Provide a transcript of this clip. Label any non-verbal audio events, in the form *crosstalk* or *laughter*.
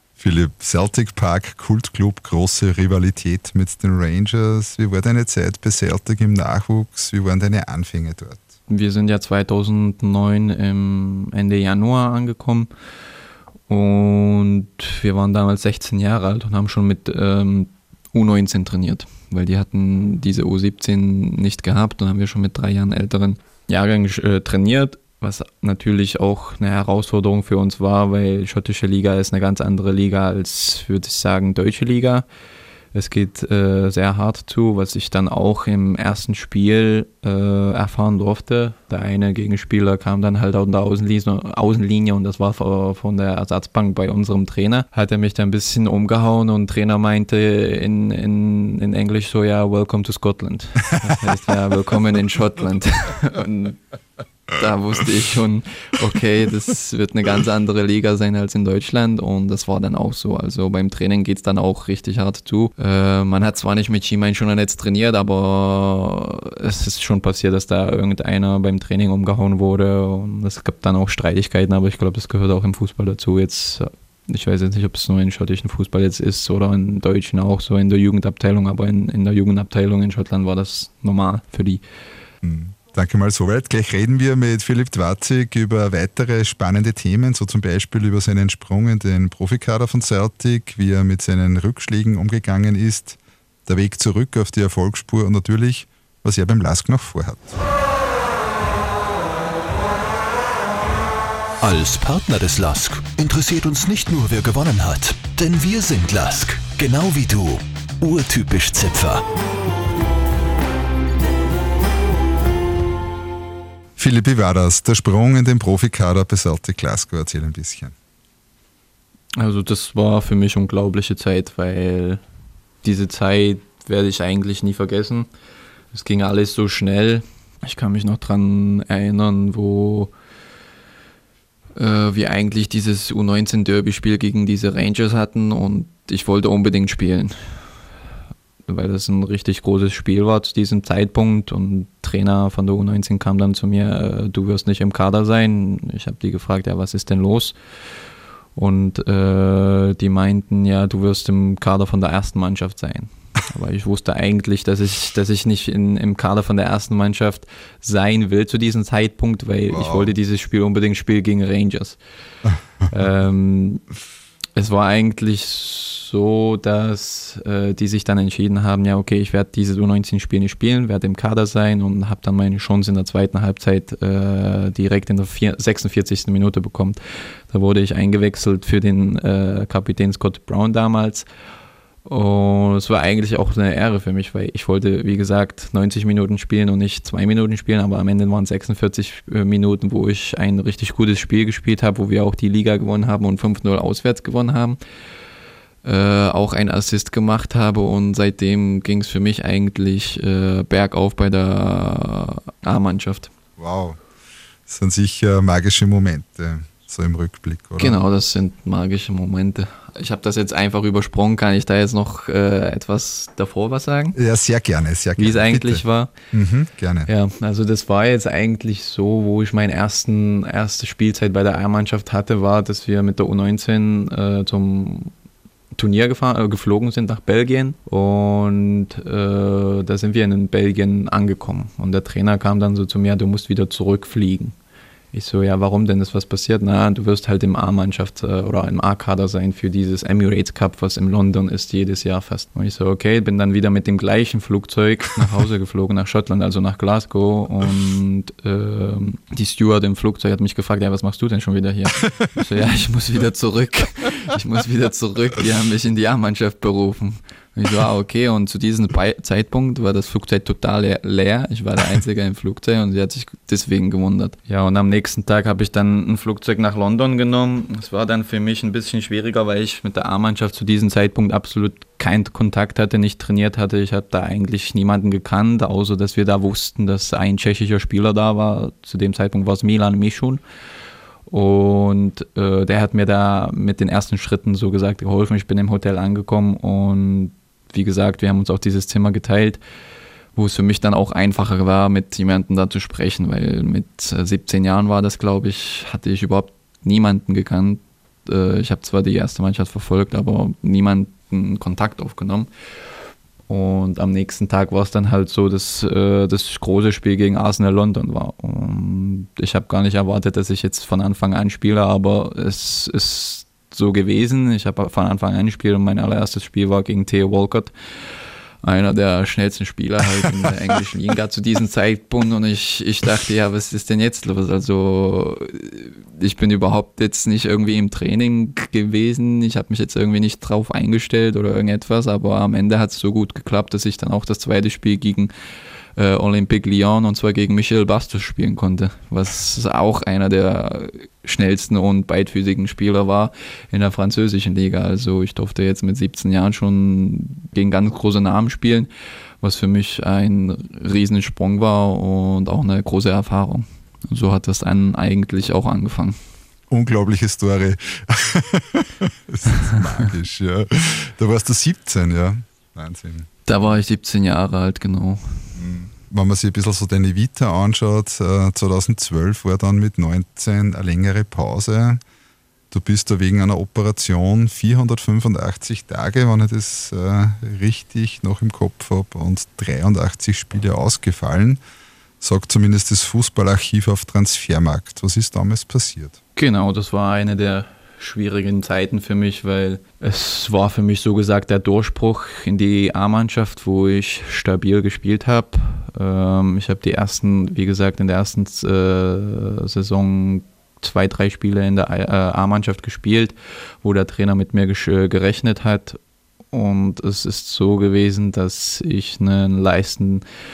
Philipp, Celtic Park, Kultclub, große Rivalität mit den Rangers. Wie war deine Zeit bei Celtic im Nachwuchs? Wie waren deine Anfänge dort? Wir sind ja 2009 im Ende Januar angekommen und wir waren damals 16 Jahre alt und haben schon mit ähm, U19 trainiert, weil die hatten diese U17 nicht gehabt und haben wir schon mit drei Jahren älteren Jahrgang äh, trainiert was natürlich auch eine Herausforderung für uns war, weil schottische Liga ist eine ganz andere Liga als, würde ich sagen, deutsche Liga. Es geht äh, sehr hart zu, was ich dann auch im ersten Spiel äh, erfahren durfte. Der eine Gegenspieler kam dann halt an der Außenlinie, Außenlinie und das war von der Ersatzbank bei unserem Trainer. Hat er mich da ein bisschen umgehauen und Trainer meinte in, in, in Englisch so, ja, welcome to Scotland. Das heißt, ja, willkommen in Schottland. *laughs* und da wusste ich schon, okay, das wird eine ganz andere Liga sein als in Deutschland und das war dann auch so. Also beim Training geht es dann auch richtig hart zu. Äh, man hat zwar nicht mit Schienbein schon jetzt trainiert, aber es ist schon passiert, dass da irgendeiner beim Training umgehauen wurde und es gab dann auch Streitigkeiten, aber ich glaube, das gehört auch im Fußball dazu. Jetzt ich weiß jetzt nicht, ob es nur in schottischen Fußball jetzt ist oder in deutschen auch so in der Jugendabteilung, aber in, in der Jugendabteilung in Schottland war das normal für die. Mhm. Danke mal soweit. Gleich reden wir mit Philipp Dwatzig über weitere spannende Themen, so zum Beispiel über seinen Sprung in den Profikader von Celtic, wie er mit seinen Rückschlägen umgegangen ist, der Weg zurück auf die Erfolgsspur und natürlich, was er beim Lask noch vorhat. Als Partner des Lask interessiert uns nicht nur, wer gewonnen hat, denn wir sind Lask, genau wie du. Urtypisch Zipfer. Philipp, wie war das? Der Sprung in den Profikader bei Celtic Glasgow, erzähl ein bisschen. Also das war für mich unglaubliche Zeit, weil diese Zeit werde ich eigentlich nie vergessen. Es ging alles so schnell. Ich kann mich noch daran erinnern, wo äh, wir eigentlich dieses U19-Derby-Spiel gegen diese Rangers hatten und ich wollte unbedingt spielen, weil das ein richtig großes Spiel war zu diesem Zeitpunkt und Trainer von der U19 kam dann zu mir, äh, du wirst nicht im Kader sein. Ich habe die gefragt, ja, was ist denn los? Und äh, die meinten, ja, du wirst im Kader von der ersten Mannschaft sein. *laughs* Aber ich wusste eigentlich, dass ich, dass ich nicht in, im Kader von der ersten Mannschaft sein will zu diesem Zeitpunkt, weil wow. ich wollte dieses Spiel unbedingt spielen gegen Rangers. *laughs* ähm, es war eigentlich so, dass äh, die sich dann entschieden haben, ja okay, ich werde diese U19-Spiele nicht spielen, werde im Kader sein und habe dann meine Chance in der zweiten Halbzeit äh, direkt in der vier, 46. Minute bekommen. Da wurde ich eingewechselt für den äh, Kapitän Scott Brown damals und es war eigentlich auch eine Ehre für mich, weil ich wollte, wie gesagt, 90 Minuten spielen und nicht zwei Minuten spielen, aber am Ende waren es 46 äh, Minuten, wo ich ein richtig gutes Spiel gespielt habe, wo wir auch die Liga gewonnen haben und 5-0 auswärts gewonnen haben. Äh, auch ein Assist gemacht habe und seitdem ging es für mich eigentlich äh, bergauf bei der A-Mannschaft. Wow, das sind sicher magische Momente, so im Rückblick, oder? Genau, das sind magische Momente. Ich habe das jetzt einfach übersprungen. Kann ich da jetzt noch äh, etwas davor was sagen? Ja, sehr gerne, sehr gerne. Wie es eigentlich Bitte. war? Mhm, gerne. Ja, also das war jetzt eigentlich so, wo ich meine ersten, erste Spielzeit bei der A-Mannschaft hatte, war, dass wir mit der U19 äh, zum Turnier gefahren, äh, geflogen sind nach Belgien und äh, da sind wir in Belgien angekommen und der Trainer kam dann so zu mir, du musst wieder zurückfliegen. Ich so, ja, warum denn ist was passiert? Na, du wirst halt im A-Mannschaft äh, oder im A-Kader sein für dieses Emirates Cup, was in London ist, jedes Jahr fast. Und ich so, okay, bin dann wieder mit dem gleichen Flugzeug *laughs* nach Hause geflogen, nach Schottland, also nach Glasgow. Und äh, die Steward im Flugzeug hat mich gefragt, ja, was machst du denn schon wieder hier? Ich so, ja, ich muss wieder zurück. Ich muss wieder zurück. Die haben mich in die A-Mannschaft berufen. Ich ah, okay. Und zu diesem Zeitpunkt war das Flugzeug total leer. Ich war der Einzige im Flugzeug und sie hat sich deswegen gewundert. Ja, und am nächsten Tag habe ich dann ein Flugzeug nach London genommen. Es war dann für mich ein bisschen schwieriger, weil ich mit der A-Mannschaft zu diesem Zeitpunkt absolut keinen Kontakt hatte, nicht trainiert hatte. Ich habe da eigentlich niemanden gekannt, außer dass wir da wussten, dass ein tschechischer Spieler da war. Zu dem Zeitpunkt war es Milan Mischun. Und äh, der hat mir da mit den ersten Schritten so gesagt geholfen. Ich bin im Hotel angekommen und wie gesagt, wir haben uns auch dieses Zimmer geteilt, wo es für mich dann auch einfacher war, mit jemandem da zu sprechen, weil mit 17 Jahren war das, glaube ich, hatte ich überhaupt niemanden gekannt. Äh, ich habe zwar die erste Mannschaft verfolgt, aber niemanden Kontakt aufgenommen. Und am nächsten Tag war es dann halt so, dass äh, das große Spiel gegen Arsenal London war. Und ich habe gar nicht erwartet, dass ich jetzt von Anfang an spiele, aber es ist so gewesen. Ich habe von Anfang an gespielt und mein allererstes Spiel war gegen Theo Walcott, einer der schnellsten Spieler halt in der englischen Liga zu diesem Zeitpunkt. Und ich, ich dachte, ja, was ist denn jetzt los? Also ich bin überhaupt jetzt nicht irgendwie im Training gewesen. Ich habe mich jetzt irgendwie nicht drauf eingestellt oder irgendetwas, aber am Ende hat es so gut geklappt, dass ich dann auch das zweite Spiel gegen äh, Olympique Lyon und zwar gegen Michel Bastos spielen konnte, was auch einer der schnellsten und beidfüßigen Spieler war in der französischen Liga. Also ich durfte jetzt mit 17 Jahren schon gegen ganz große Namen spielen, was für mich ein Riesensprung war und auch eine große Erfahrung. So hat das dann eigentlich auch angefangen. Unglaubliche Story. *laughs* das ist magisch, ja. Da warst du 17, ja. Wahnsinn. Da war ich 17 Jahre alt, genau wenn man sich ein bisschen so deine Vita anschaut, 2012 äh, war dann mit 19 eine längere Pause. Du bist da wegen einer Operation 485 Tage, wenn ich das äh, richtig noch im Kopf habe, und 83 Spiele ausgefallen. Sagt zumindest das Fußballarchiv auf Transfermarkt. Was ist damals passiert? Genau, das war eine der schwierigen Zeiten für mich, weil es war für mich so gesagt der Durchbruch in die A-Mannschaft, wo ich stabil gespielt habe. Ähm, ich habe die ersten, wie gesagt, in der ersten äh, Saison zwei, drei Spiele in der äh, A-Mannschaft gespielt, wo der Trainer mit mir äh, gerechnet hat. Und es ist so gewesen, dass ich einen Leisten